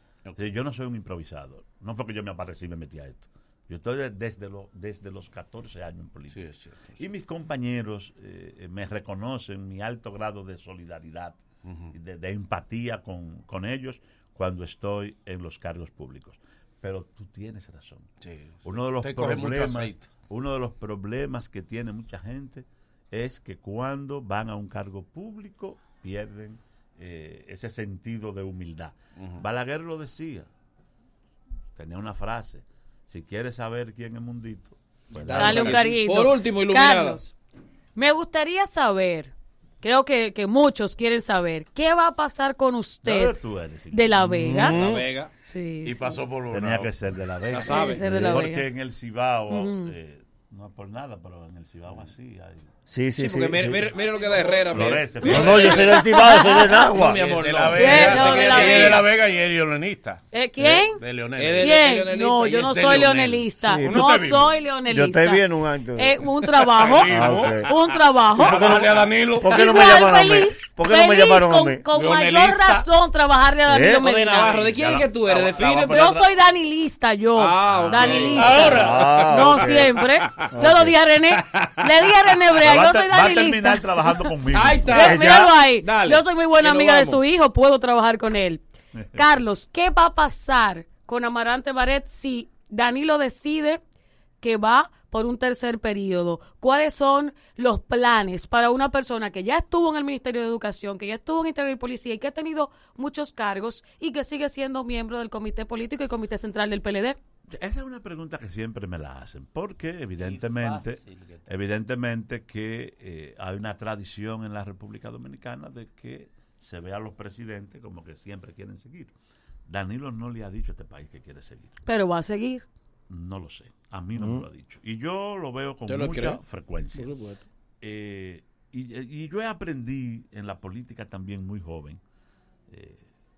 Ok. Sí, Yo no soy un improvisado. No fue que yo me aparecí y me metí a esto. Yo estoy de- desde, lo- desde los 14 años en política. Sí, es cierto. Y mis compañeros eh, me reconocen mi alto grado de solidaridad, y de, de empatía con, con ellos cuando estoy en los cargos públicos. Pero tú tienes razón. Sí. Uno de los Usted coge mucho problemas, aceite. uno de los problemas que tiene mucha gente es que cuando van a un cargo público pierden eh, ese sentido de humildad. Balaguer lo decía, tenía una frase: si quieres saber quién es mundito, pues Dale un carguito. Por último, iluminada. Carlos, me gustaría saber, creo que, que muchos quieren saber, ¿qué va a pasar con usted dale tú eres. de La Vega? La Vega. Sí, sí. por Tenía que ser de la Vega. Ya sabe. Ser de La Porque Vega. en el Cibao, eh, no es por nada, pero en el Cibao así hay. Sí, sí, Sí, sí. porque sí. mire, mire- mire lo que da Herrera. mire. Florece, No, florece. no, yo soy del Cibao, soy de Nagua. No, mi amor, de no. la Bien, Vega. no, de la Es de Vega. la Vega y es leonista. ¿Eh, ¿Quién? De Leonel. Es de- ¿Quién? leonelista No, y yo es no de soy Leonel. leonelista. Sí, ¿no No te vi? soy Yo leonelista. te vi en un acto. Eh, un trabajo. Ah, ok. Un trabajo. Trabajarle a Danilo. ¿Por qué no me Igual, llamaron a mí? feliz, ¿Por qué no me feliz, llamaron a con- mí? Con, mayor Leonelista. razón trabajarle a Danilo ¿Eh? O de Medina. Navarro. ¿De quién Ya es que la- tú eres? la- la- Defínete. Yo soy danilista, yo. Ah, ok. Danilista. Ah, no ok. Ah, siempre. Yo lo dije a René. Le dije a René Brea, Pero va, yo a soy ter- va a terminar danilista. trabajando conmigo. Ahí está. Ve- Ya, Míralo ahí. dale. Yo soy muy buena Que nos amiga de vamos. su hijo, puedo trabajar con él. Eh. Carlos, ¿qué va a pasar con Amarante Baret si Danilo decide que va por un tercer periodo? ¿Cuáles son los planes para una persona que ya estuvo en el Ministerio de Educación, que ya estuvo en Interior y Policía y que ha tenido muchos cargos y que sigue siendo miembro del Comité Político y Comité Central del PLD? Esa es una pregunta que siempre me la hacen, porque evidentemente, evidentemente que eh, hay una tradición en la República Dominicana de que se ve a los presidentes como que siempre quieren seguir. Danilo no le ha dicho a este país que quiere seguir. Pero va a seguir. No lo sé. A mí no me lo ha dicho. Y yo lo veo con Mm. Yo lo mucha creo. frecuencia. Eh, y, y yo aprendí en la política también muy joven. eh,